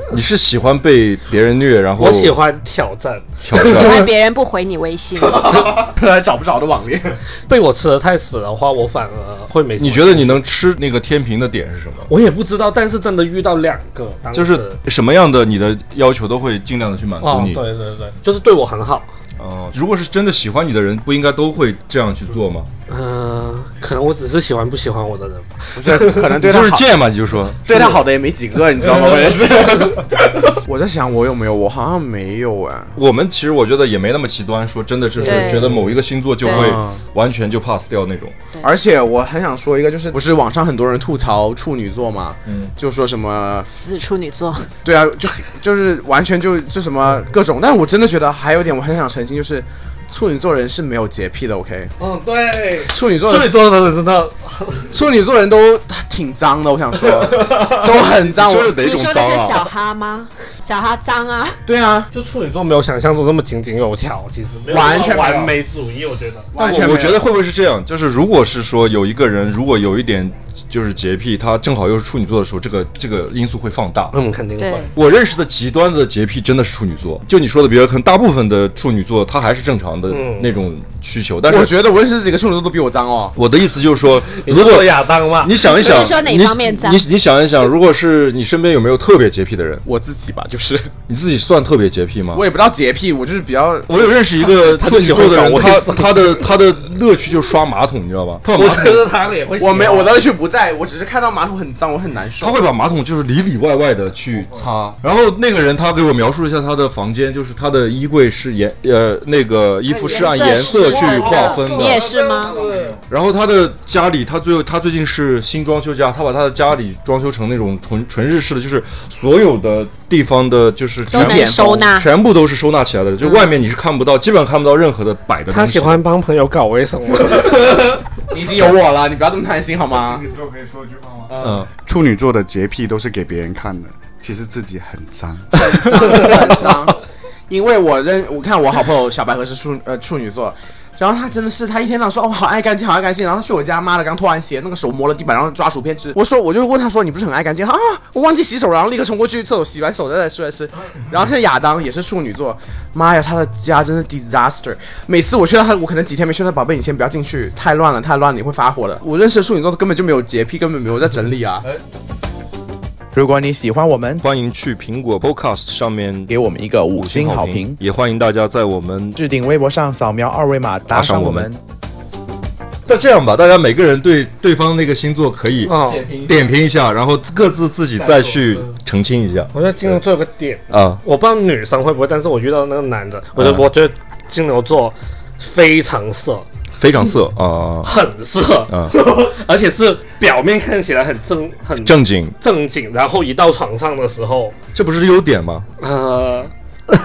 你是喜欢被别人虐，然后我喜欢挑战， 挑喜战。 欢别人不回你微信， 找不着的网恋，被我吃的太死的话，我反而会没什么兴趣。你觉得你能吃那个天平的点是什么？我也不知道，但是真的遇到两个，当时就是什么样的你的要求都会尽量的去满哦足，你。对对对，就是对我很好。哦，如果是真的喜欢你的人，不应该都会这样去做吗？嗯，可能我只是喜欢不喜欢我的人吧。不是可能你对他就是好，贱嘛，你就说。 对他好的也没几个，你知道 吗？我也是。 我在想我有没有，我好像没有哎。我们其实我觉得也没那么极端，说真的，就是对觉得某一个星座就会对完全就 pass 掉那种。而且我很想说一个，就是不是网上很多人吐槽处女座嘛，嗯就说什么死处女座，对啊，就就是完全就就什么各种。但是我真的觉得还有一点我很想澄清，就是处女座人是没有洁癖的，OK？嗯，对。处女座处人女座的人真的，处女座人都挺脏的，我想 说，都很脏。说我是 哪你种说的脏是小啊？哈吗？小哈脏啊，对啊，就处女座没有想象中那么井井有条，其实没有完全那没么有完美主义，我觉得。但完全我没有我觉得会不会是这样？就是如果是说有一个人如果有一点就是洁癖，他正好又是处女座的时候，这个这个因素会放大。嗯，肯定对会。。我认识的极端的洁癖真的是处女座，就你说的，比如可能大部分的处女座他还是正常的嗯那种需求，但我是觉得我认识几个处女座都比我脏哦。我的意思就是说，你如果说亚当嘛，你想一想，你是说哪方面脏你你你想一想，如果是你身边有没有特别洁癖的人？我自己吧，就是你自己算特别洁癖吗？ 我也不知道洁癖，我就是比较我有认识一个他处就女喜座欢的人，搞他卫生他的 他的乐趣就是刷马桶，你知道吧？他把我马觉桶得他也会喜欢。我没我的乐趣不在，我只是看到马桶很脏，我很难受。他会把马桶就是里里外外的去擦。然后那个人他给我描述了一下他的房间，就是他的衣柜是颜呃那个衣服是按颜色去划分你也的。是吗？然后他的家里，他最后他最近是新装修家，他把他的家里装修成那种纯纯日式的，就是所有的地方的就是都全能收纳，嗯全部都是收纳起来的，就外面你是看不到，基本上看不到任何的摆的东西。他喜欢帮朋友搞卫生， 你已经有我了，你不要这么贪心好吗？女座可以说一句话吗？嗯。处女座的洁癖都是给别人看的，其实自己很脏。很脏，因为我认我看我好朋友小白和是处呃处女座。然后他真的是，他一天到晚说哦，好爱干净，好爱干净。然后他去我家，妈的，刚脱完鞋，那个手摸了地板，然后抓薯片吃。我说，我就问他说，你不是很爱干净？他说啊，我忘记洗手了，然后立刻冲过去厕所洗完手再来出来吃。然后现在亚当也是处女座，妈呀，他的家真的 disaster。每次我去到他，我可能几天没去到，宝贝，你先不要进去，太乱了，太乱了，你会发火的。我认识的处女座根本就没有洁癖，根本没有在整理啊。如果你喜欢我们，欢迎去苹果 Podcast 上面给我们一个五星好评。也欢迎大家在我们。置顶微博上扫描二维码打赏赏我我们们。那这样吧，大家每个人嗯对对方那个星座可以啊嗯，点评一下，然后各自自己再去澄清一下我觉得金牛座有个点，啊。我不知道女生会不会，但是我遇到那个男的，我觉嗯得我觉得金牛座非常色，非 常色啊，很色，嗯 而且是表面看起来很正很正经，正经，然后一到床上的时候，这不是优点吗？呃，